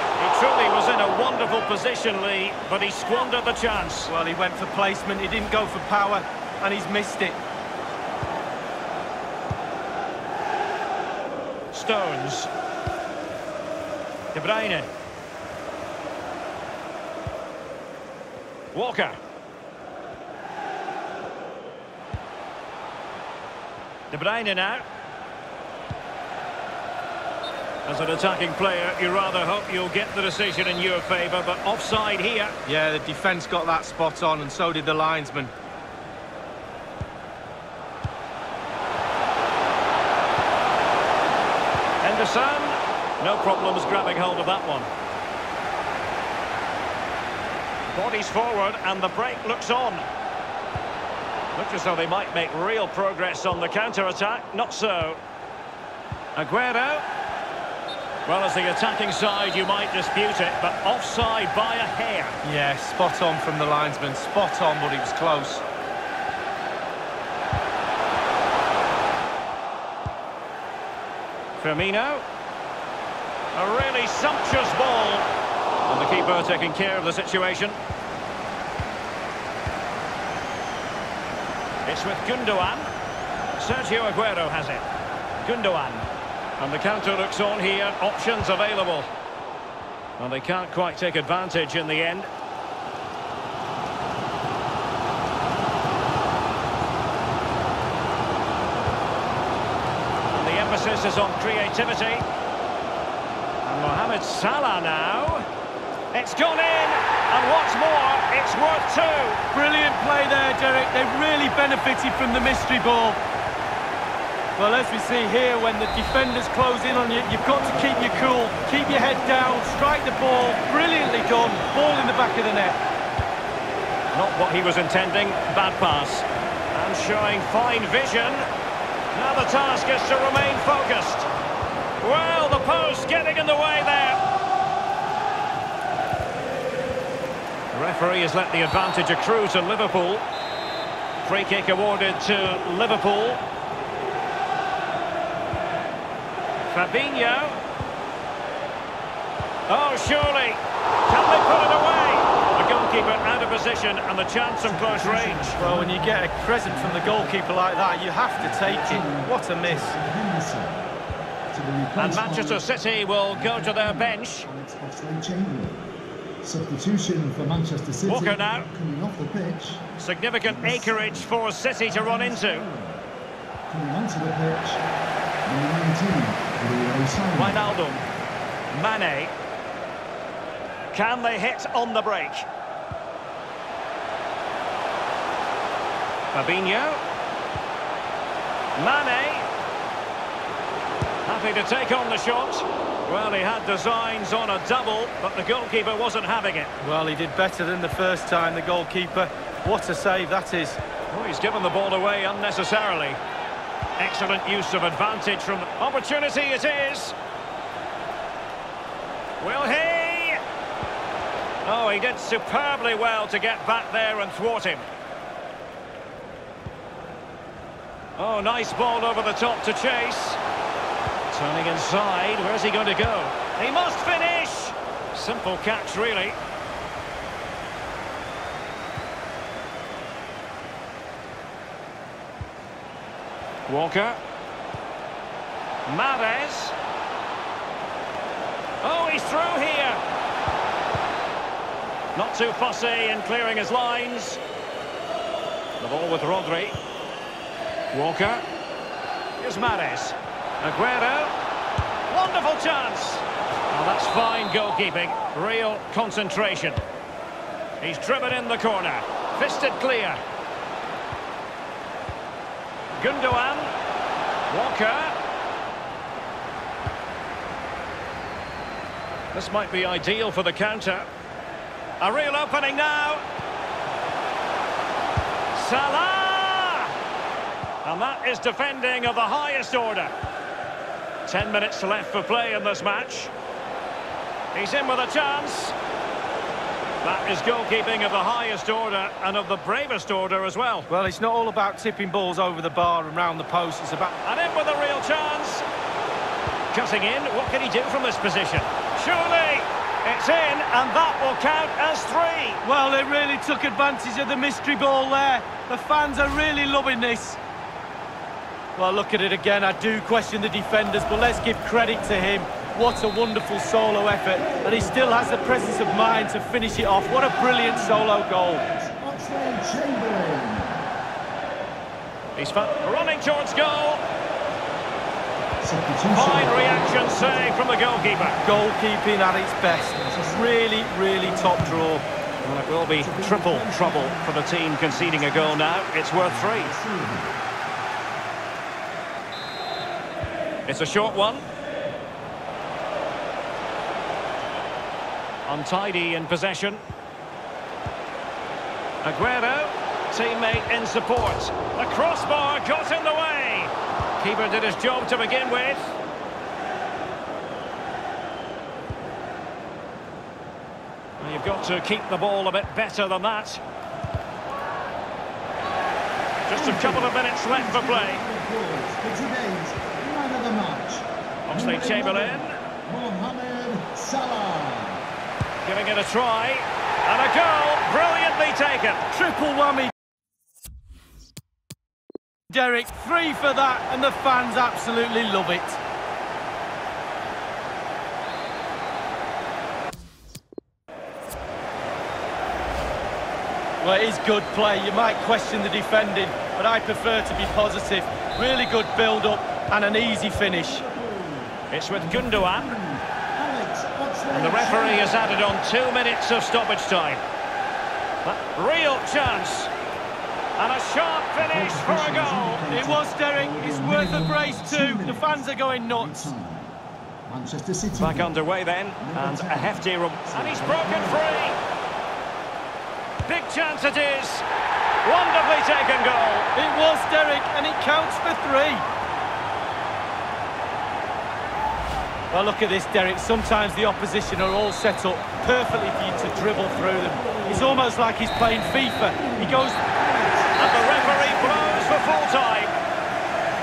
He truly was in a wonderful position, Lee, but he squandered the chance. Well, he went for placement, he didn't go for power, and he's missed it. Stones. De Bruyne. Walker. De Bruyne now. As an attacking player, you rather hope you'll get the decision in your favour, but offside here. Yeah, the defence got that spot on, and so did the linesman. Henderson. No problems grabbing hold of that one. Bodies forward and the break looks on. Looks as though they might make real progress on the counter-attack. Not so. Aguero. Well, as the attacking side, you might dispute it, but offside by a hair. Yeah, spot on from the linesman. Spot on, but he was close. Firmino. A really sumptuous ball. And the keeper taking care of the situation. It's with Gundogan. Sergio Aguero has it. Gundogan. And the counter looks on here. Options available. And they can't quite take advantage in the end. And the emphasis is on creativity. And Mohamed Salah now. It's gone in, and what's more, it's worth two. Brilliant play there, Derek. They really benefited from the mystery ball. Well, as we see here, when the defenders close in on you, you've got to keep your cool, keep your head down, strike the ball. Brilliantly done. Ball in the back of the net. Not what he was intending, bad pass. And showing fine vision. Now the task is to remain focused. Well, the post getting in the way there. Referee has let the advantage accrue to Liverpool. Free kick awarded to Liverpool. Fabinho. Oh, surely. Can they put it away? The goalkeeper out of position and the chance from close range. Well, when you get a present from the goalkeeper like that, you have to take it. What a miss. Henderson. be replaced And Manchester City will go to their bench. Substitution for Manchester City. Walker now. Coming off the pitch. Significant acreage for City to run into. Coming onto the pitch. Number 19, Leroy Wijnaldum. Mane. Can they hit on the break? Fabinho. Mane. Happy to take on the shot. Well, he had designs on a double, but the goalkeeper wasn't having it. Well, he did better than the first time, the goalkeeper. What a save that is. Oh, he's given the ball away unnecessarily. Excellent use of advantage from opportunity it is. Will he? Oh, he did superbly well to get back there and thwart him. Oh, nice ball over the top to chase. Turning inside, where's he going to go? He must finish! Simple catch, really. Walker. Mahrez. Oh, he's through here. Not too fussy in clearing his lines. The ball with Rodri. Walker. Here's Mahrez. Aguero. Wonderful chance. Oh, that's fine goalkeeping. Real concentration. He's driven in the corner. Fisted clear. Gundogan. Walker. This might be ideal for the counter. A real opening now. Salah! And that is defending of the highest order. Ten minutes left for play in this match. He's in with a chance. That is goalkeeping of the highest order and of the bravest order as well. Well, it's not all about tipping balls over the bar and round the post. It's about... And in with a real chance. Cutting in, what can he do from this position? Surely, it's in, and that will count as three. Well, they really took advantage of the mystery ball there. The fans are really loving this. Well, look at it again. I do question the defenders, but let's give credit to him. What a wonderful solo effort. And he still has the presence of mind to finish it off. What a brilliant solo goal. Oxlade-Chamberlain. He's running towards goal. Fine reaction save from the goalkeeper. Goalkeeping at its best. Really, really top draw. Well, it will be triple trouble for the team conceding a goal now. It's worth three. It's a short one. Untidy in possession. Aguero, teammate in support. The crossbar got in the way. Keeper did his job to begin with. You've got to keep the ball a bit better than that. Just a couple of minutes left for play. For today's man of the match. Oxlade-Chamberlain. Mohamed Salah. Giving it a try. And a goal. Brilliantly taken. Triple whammy. Derek, three for that, and the fans absolutely love it. Well, it is good play. You might question the defending, but I prefer to be positive. Really good build-up and an easy finish. It's with Gundogan. And the referee has added on two minutes of stoppage time. But real chance. And a sharp finish for a goal. It was, Derek. It's worth a brace too. The fans are going nuts. Manchester City. Back underway then. And a hefty... Rub and he's broken free. Big chance it is. Wonderfully taken goal. It was, Derek, and it counts for three. Well, look at this, Derek. Sometimes the opposition are all set up perfectly for you to dribble through them. It's almost like he's playing FIFA. He goes... And the referee blows for full time.